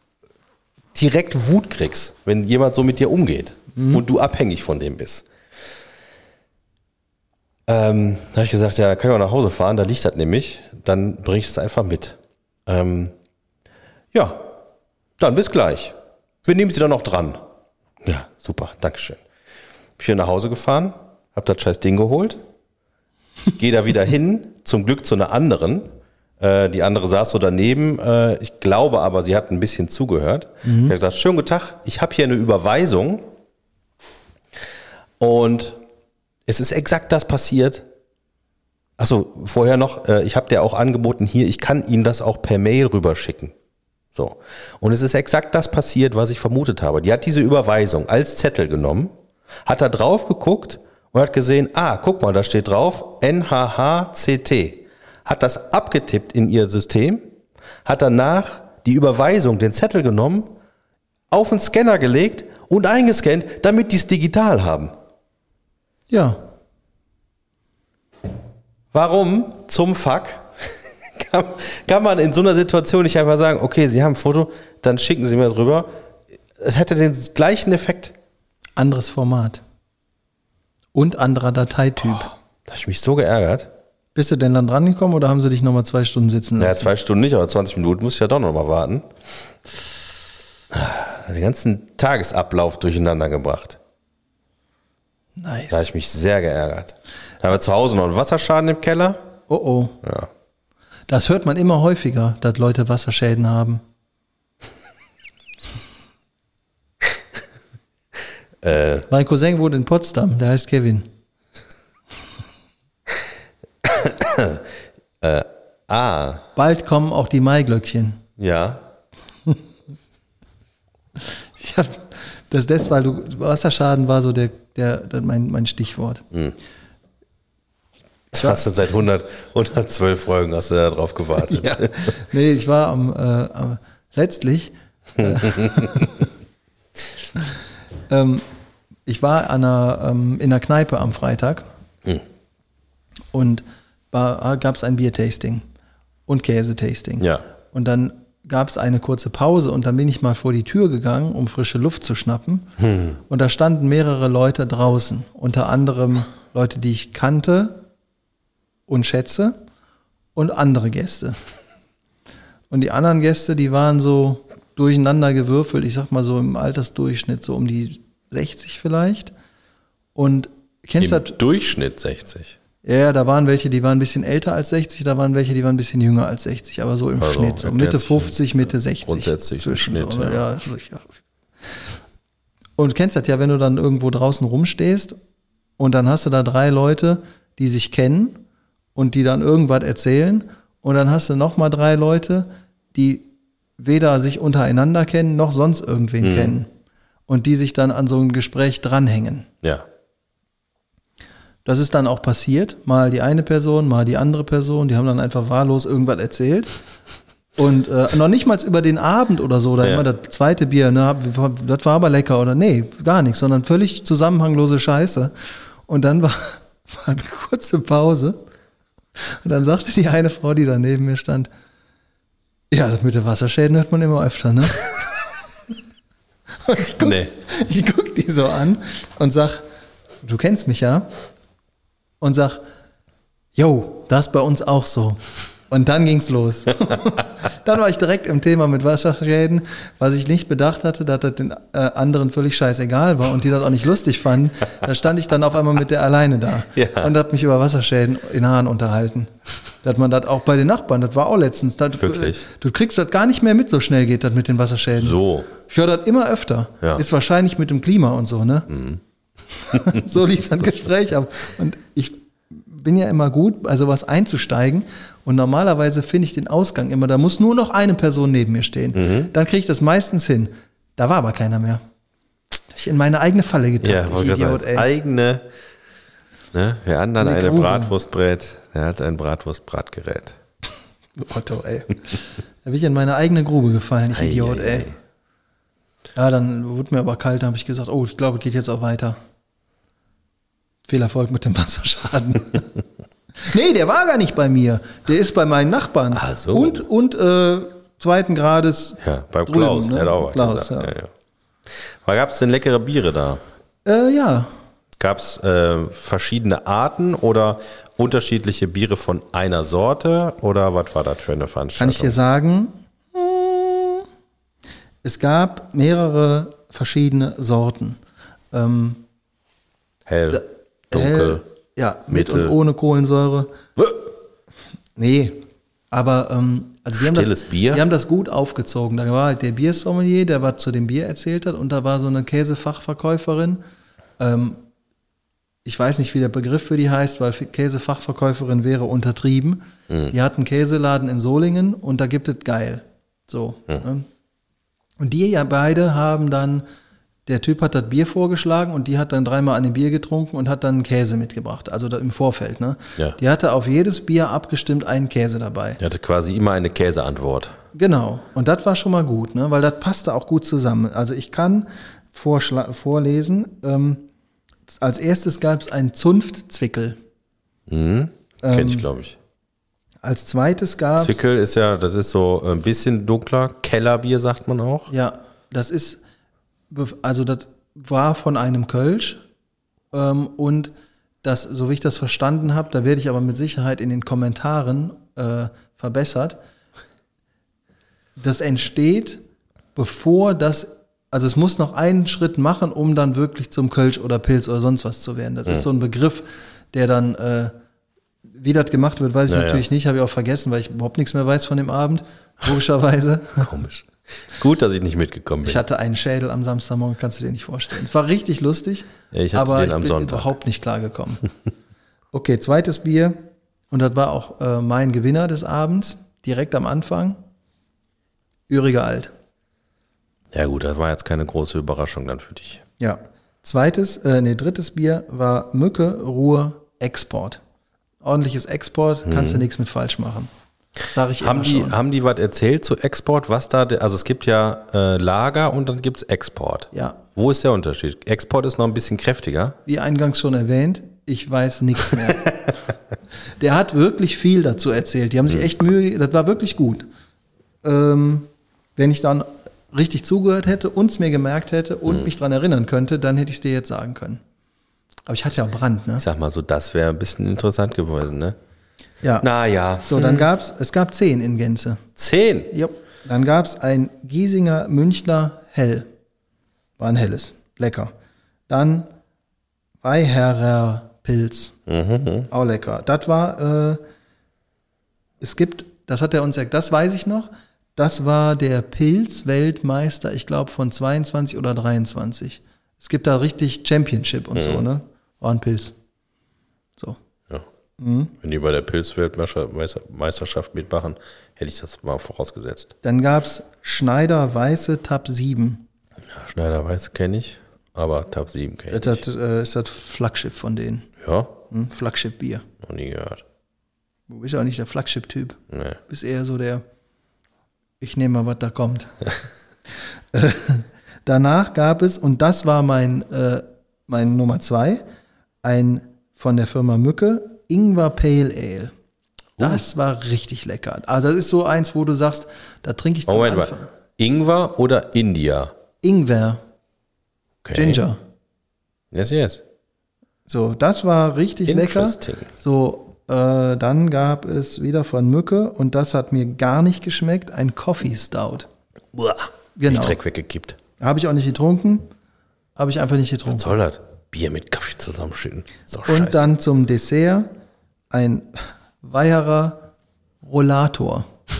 direkt Wut kriegst, wenn jemand so mit dir umgeht und du abhängig von dem bist. Ähm, da habe ich gesagt, ja, dann kann ich auch nach Hause fahren, da liegt das nämlich. Dann bringe ich das einfach mit. Ähm, ja, dann bis gleich. Wir nehmen Sie dann noch dran. Ja, super, Dankeschön. Bin hier nach Hause gefahren, hab das scheiß Ding geholt, geh da wieder hin, zum Glück zu einer anderen. Äh, die andere saß so daneben. Äh, ich glaube aber, sie hat ein bisschen zugehört. Ich habe gesagt, schönen guten Tag, ich habe hier eine Überweisung. Und es ist exakt das passiert. Achso, vorher noch, äh, ich habe dir auch angeboten hier, ich kann Ihnen das auch per Mail rüberschicken. So. Und es ist exakt das passiert, was ich vermutet habe. Die hat diese Überweisung als Zettel genommen, hat da drauf geguckt und hat gesehen, ah, guck mal, da steht drauf NHHCT. Hat das abgetippt in ihr System, hat danach die Überweisung, den Zettel genommen, auf den Scanner gelegt und eingescannt, damit die es digital haben. Ja. Warum zum Fuck kann, kann man in so einer Situation nicht einfach sagen, okay, Sie haben ein Foto, dann schicken Sie mir das rüber. Es hätte den gleichen Effekt. Anderes Format. Und anderer Dateityp. Da habe ich mich so geärgert. Bist du denn dann dran gekommen oder haben sie dich nochmal zwei Stunden sitzen Naja, lassen? zwei Stunden nicht, aber 20 Minuten muss ich ja doch nochmal warten. Ah, Den ganzen Tagesablauf durcheinander gebracht. Da habe nice. ich mich sehr geärgert. Da haben wir zu Hause noch einen Wasserschaden im Keller. Oh oh. Ja. Das hört man immer häufiger, dass Leute Wasserschäden haben. Mein Cousin wohnt in Potsdam, der heißt Kevin. Ah, Bald kommen auch die Maiglöckchen. ja. Ich hab, das letzte Mal, du, Wasserschaden war so der, der, der mein, mein Stichwort. Das hast du seit 100, 112 Folgen hast du da drauf gewartet. Ja. Nee, ich war am, äh, am letztlich. Äh, ähm, ich war an einer, ähm, in einer Kneipe am Freitag Hm. und gab es ein Biertasting und Käsetasting. Ja. Und dann gab es eine kurze Pause und dann bin ich mal vor die Tür gegangen, um frische Luft zu schnappen. Hm. Und da standen mehrere Leute draußen, unter anderem Leute, die ich kannte und schätze und andere Gäste. Und die anderen Gäste, die waren so durcheinander gewürfelt, ich sag mal so im Altersdurchschnitt, so um die 60 vielleicht. Und kennst du das? Im Durchschnitt 60. Ja, da waren welche, die waren ein bisschen älter als 60, da waren welche, die waren ein bisschen jünger als 60, aber so im Also, Schnitt, so erklärt Mitte sich 50, Mitte 60. grundsätzlich im zwischen Schnitt, so, ne? ja. ja. sicher. Und kennst das ja, wenn du dann irgendwo draußen rumstehst und dann hast du da drei Leute, die sich kennen und die dann irgendwas erzählen und dann hast du noch mal drei Leute, die weder sich untereinander kennen noch sonst irgendwen Hm. kennen und die sich dann an so ein Gespräch dranhängen. Ja. Das ist dann auch passiert. Mal die eine Person, mal die andere Person. Die haben dann einfach wahllos irgendwas erzählt. Und äh, noch nicht mal über den Abend oder so, da Ja. immer das zweite Bier, ne, hab- das war aber lecker oder nee, gar nichts, sondern völlig zusammenhanglose Scheiße. Und dann war, war eine kurze Pause. Und dann sagte die eine Frau, die da neben mir stand, ja, das mit den Wasserschäden hört man immer öfter, ne? und ich guck, Nee. ich guck die so an und sag, du kennst mich ja. Und sag, yo, das ist bei uns auch so. Und dann ging's los. dann war ich direkt im Thema mit Wasserschäden, was ich nicht bedacht hatte, dass das den äh, anderen völlig scheißegal war und die das auch nicht lustig fanden. Da stand ich dann auf einmal mit der alleine da Ja. und habe mich über Wasserschäden in Haaren unterhalten. Dass man das auch bei den Nachbarn, das war auch letztens. Das, Wirklich? Du kriegst das gar nicht mehr mit, so schnell geht das mit den Wasserschäden. So. Ich höre das immer öfter. Ja. Mhm. Ist wahrscheinlich mit dem Klima und so, ne? so lief das Gespräch ab. Und ich bin ja immer gut, also was einzusteigen. Und normalerweise finde ich den Ausgang immer, da muss nur noch eine Person neben mir stehen. Mhm. Dann kriege ich das meistens hin. Da war aber keiner mehr. Hab Ich in meine eigene Falle Ja, getappt. wollte gerade sagen, das eigene, ne, wer anderen Eine eine Grube. Bratwurstbrät, der hat ein Bratwurstbratgerät. Otto, ey. Da bin ich in meine eigene Grube gefallen, ich Ei, Idiot, ei, ey. ei. Ja, dann wurde mir aber kalt, da habe ich gesagt, oh, ich glaube, es geht jetzt auch weiter. Viel Erfolg mit dem Wasserschaden. nee, der war gar nicht bei mir. Der ist bei meinen Nachbarn. Ach so. Und, und äh, zweiten Grades. Ja, beim drüben, Klaus, ne? der hat auch was Klaus, gesagt. Ja, ja. Was gab es denn leckere Biere da? Ja. Äh, ja. Gab es äh, verschiedene Arten oder unterschiedliche Biere von einer Sorte? Oder was war das für eine Kann ich Veranstaltung? dir sagen, mm, es gab mehrere verschiedene Sorten. Ähm, Hell, dunkel. Hell, ja, mit mittel. und ohne Kohlensäure. Nee, aber ähm, also die haben, das, Stilles Bier? die haben das gut aufgezogen. Da war halt der Biersommelier, der was zu dem Bier erzählt hat und da war so eine Käsefachverkäuferin. Ähm, ich weiß nicht, wie der Begriff für die heißt, weil Käsefachverkäuferin wäre untertrieben. Hm. Die hat einen Käseladen in Solingen und da gibt es geil. So. Ne? Und die ja beide haben dann, der Typ hat das Bier vorgeschlagen und die hat dann dreimal an dem Bier getrunken und hat dann einen Käse mitgebracht. Also da im Vorfeld, ne? Ja. Die hatte auf jedes Bier abgestimmt einen Käse dabei. Er hatte quasi immer eine Käseantwort. Genau. Und das war schon mal gut, ne? Weil das passte auch gut zusammen. Also ich kann vorschla- vorlesen. Ähm, als erstes gab es einen Zunftzwickel. Hm? Kenn Ähm, ich, glaube ich. Als zweites gab es. Zwickel ist ja, das ist so ein bisschen dunkler. Kellerbier sagt man auch. Ja, das ist, be- also das war von einem Kölsch ähm, und das, so wie ich das verstanden habe, da werde ich aber mit Sicherheit in den Kommentaren äh, verbessert. Das entsteht, bevor das, also es muss noch einen Schritt machen, um dann wirklich zum Kölsch oder Pilz oder sonst was zu werden. Das Mhm. ist so ein Begriff, der dann, äh, wie das gemacht wird, weiß ich Ja, ja. natürlich nicht, habe ich auch vergessen, weil ich überhaupt nichts mehr weiß von dem Abend, logischerweise. Komisch. Gut, dass ich nicht mitgekommen bin. Ich hatte einen Schädel am Samstagmorgen, kannst du dir nicht vorstellen. Es war richtig lustig, Ja, ich hatte aber den ich am bin Sonntag. überhaupt nicht klargekommen. Okay, zweites Bier. Und das war auch äh, mein Gewinner des Abends, direkt am Anfang. Üriger Alt. ja gut, das war jetzt keine große Überraschung dann für dich. Ja. Zweites, äh, nee, drittes Bier war Mücke, Ruhr, Export. Ordentliches Export, kannst du nichts mit falsch machen. Sag ich Mhm. Haben immer die, schon. haben die was erzählt zu Export? Was da, de- also es gibt ja äh, Lager und dann gibt es Export. Ja. Wo ist der Unterschied? Export ist noch ein bisschen kräftiger. wie eingangs schon erwähnt, ich weiß nichts mehr. Der hat wirklich viel dazu erzählt. Die haben sich echt Mühe, ge- das war wirklich gut. Ähm, wenn ich dann richtig zugehört hätte und es mir gemerkt hätte und mich dran erinnern könnte, dann hätte ich es dir jetzt sagen können. Aber ich hatte ja Brand, ne? Ich sag mal so, das wäre ein bisschen interessant gewesen, ne? Ja. Naja, So, dann gab's, es gab zehn in Gänze. Hm. zehn. Jupp. Dann gab's ein Giesinger Münchner Hell. War ein helles. Lecker. Dann Weiherer Pilz. Auch lecker. Das war, äh, es gibt, das hat er uns gesagt, das weiß ich noch. Das war der Pilz-Weltmeister, ich glaube, von 22 oder 23. Es gibt da richtig Championship und so, ne? War ein Pilz. So. Ja. Wenn die bei der Pilzweltmeisterschaft mitmachen, hätte ich das mal vorausgesetzt. Dann gab's Schneider Weiße Tab 7. Ja, Schneider Weiß kenne ich, aber Tab 7 kenne ich. Das hat, äh, ist das Flaggschiff von denen. Ja, Hm? Flaggschiff-Bier. noch nie gehört. Du bist ja auch nicht der Flaggschiff-Typ. Nee. Du bist eher so der, ich nehme mal, was da kommt. Danach gab es, und das war mein, äh, mein Nummer äh, zwei, ein von der Firma Mücke Ingwer Pale Ale. Oh. Das war richtig lecker. Also das ist so eins, wo du sagst, da trinke ich zum Moment mal. Anfang. Ingwer oder India? Ingwer, Okay. Ginger. Yes, yes. So, das war richtig lecker. Interesting. So, äh, dann gab es wieder von Mücke und das hat mir gar nicht geschmeckt, ein Coffee Stout. Uah, Genau. Ich Dreck weggekippt. Habe ich auch nicht getrunken, habe ich einfach nicht Was getrunken. soll das? Bier mit Kaffee zusammenschütten. Ist doch Oh, scheiße. Und dann zum Dessert ein Weiherer Rollator.